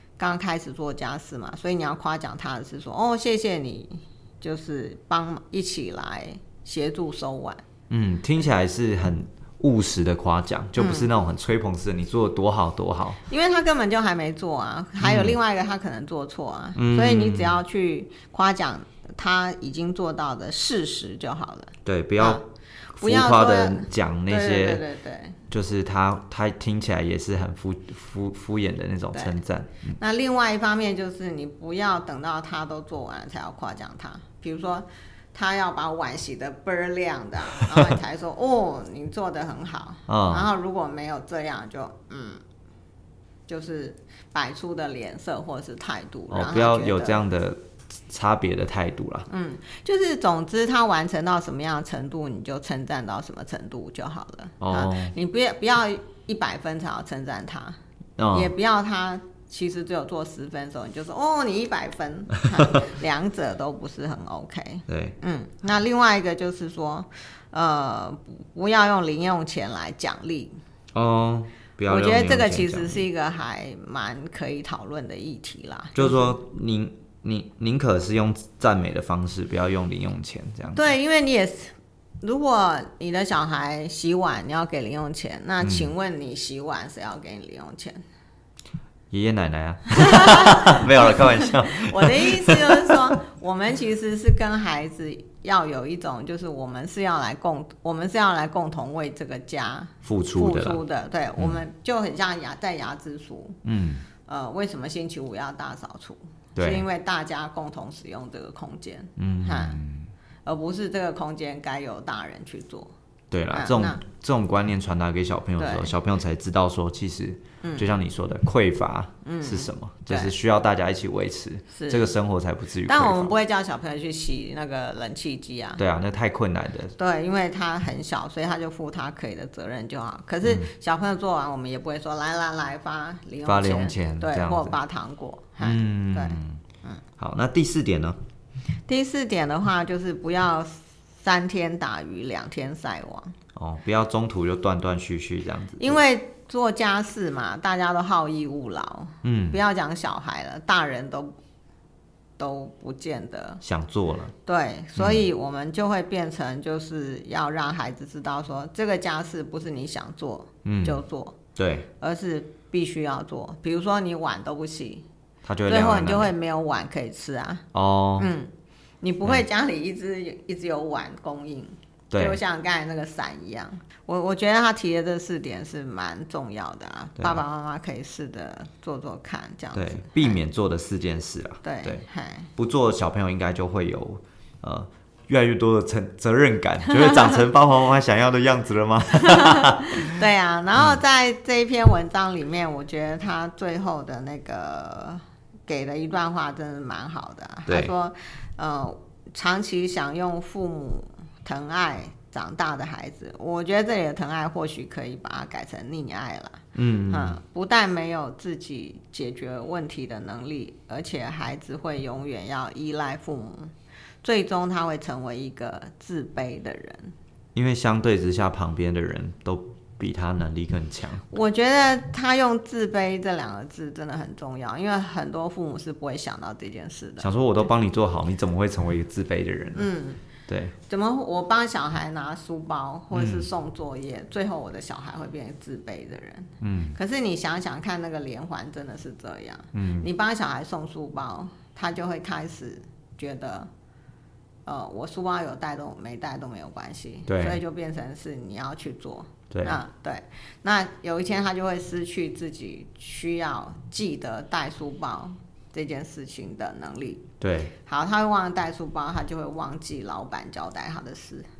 刚开始做家事嘛，所以你要夸奖他的是说：“哦，谢谢你，就是帮忙一起来协助收碗。”嗯，听起来是很务实的夸奖，就不是那种很吹捧式的，你做的多好多好。因为他根本就还没做啊，还有另外一个他可能做错啊，所以你只要去夸奖他已经做到的事实就好了，对，不要啊浮不要说夸的讲那对对对对。就是他他听起来也是很敷敷敷衍的那种称赞。那另外一方面就是你不要等到他都做完了才要夸奖他，比如说他要把碗洗得倍儿亮的，然后你才说哦你做的很好，嗯然后如果没有这样就嗯。就是摆出的脸色或者是态度，让哦，不要有这样的差别的态度啦。嗯，就是总之他完成到什么样的程度，你就称赞到什么程度就好了。哦啊，你不要不要一百分才要称赞他，嗯，也不要他其实只有做十分的时候，你就说哦，你一百分，两者都不是很 OK。对，嗯，那另外一个就是说，呃，不要用零用钱来奖励。哦，不要我觉得这个其实是一个还蛮可以讨论的议题啦。就是说宁宁宁可是用赞美的方式，不要用零用钱这样子。对，因为你也是，如果你的小孩洗碗，你要给零用钱，那请问你洗碗谁要给你零用钱？爷爷奶奶啊，没有了，开玩笑。我的意思就是说，我们其实是跟孩子要有一种，就是我们是要来共，我们是要来共同为这个家付出付出的。对，我们就很像牙在牙之书。嗯，呃，为什么星期五要大扫除？对是因为大家共同使用这个空间，嗯哈，而不是这个空间该由大人去做。对啦，啊这种那这种观念传达给小朋友的时候，小朋友才知道说，其实就像你说的，匮乏是什么，就是需要大家一起维持，是这个生活才不至于但我们。不会叫小朋友去洗那个冷气机啊。对啊，那太困难的。对，因为他很小，所以他就负他可以的责任就好。可是小朋友做完，我们也不会说来来来发零用发零用钱对，或发糖果。嗯，对。嗯好，那第四点呢？第四点的话，就是不要三天打鱼两天晒网，哦，不要中途就断断续续这样子。因为做家事嘛，大家都好逸恶劳。嗯，不要讲小孩了，大人都都不见得。想做了，对，所以我们就会变成就是要让孩子知道说，这个家事不是你想做嗯，就做，对，而是必须要做。比如说你碗都不洗，他就会最后你就会没有碗可以吃啊。哦，嗯，你不会家里一直一直有碗供应，就，像刚才那个伞一样。我我觉得他提的这四点是蛮重要的啊，爸爸妈妈可以试着做做看，这样子对。，避免做的四件事啊，对对，不做小朋友应该就会有呃越来越多的责责任感，就会长成爸爸妈妈想要的样子了吗？对啊，然嗯后在这一篇文章里面，我觉得他最后的那个给了一段话真的蛮好的啊、他说：“呃，长期享用父母疼爱长大的孩子，我觉得这里的疼爱或许可以把它改成溺爱了。嗯，嗯，不但没有自己解决问题的能力，而且孩子会永远要依赖父母，最终他会成为一个自卑的人。”因为相对之下，旁边的人都比他能力更强。我觉得他用“自卑”这两个字真的很重要，因为很多父母是不会想到这件事的。想说我都帮你做好，你怎么会成为一个自卑的人呢？嗯，对，怎么我帮小孩拿书包或者是送作业，最后我的小孩会变成自卑的人？嗯，可是你想想看，那个连环真的是这样。嗯，你帮小孩送书包，他就会开始觉得。呃，我书包有带都没带都没有关系，对所以就变成是你要去做，对，那对，那有一天他就会失去自己需要记得带书包这件事情的能力。对，好，他会忘了带书包，他就会忘记老板交代他的事。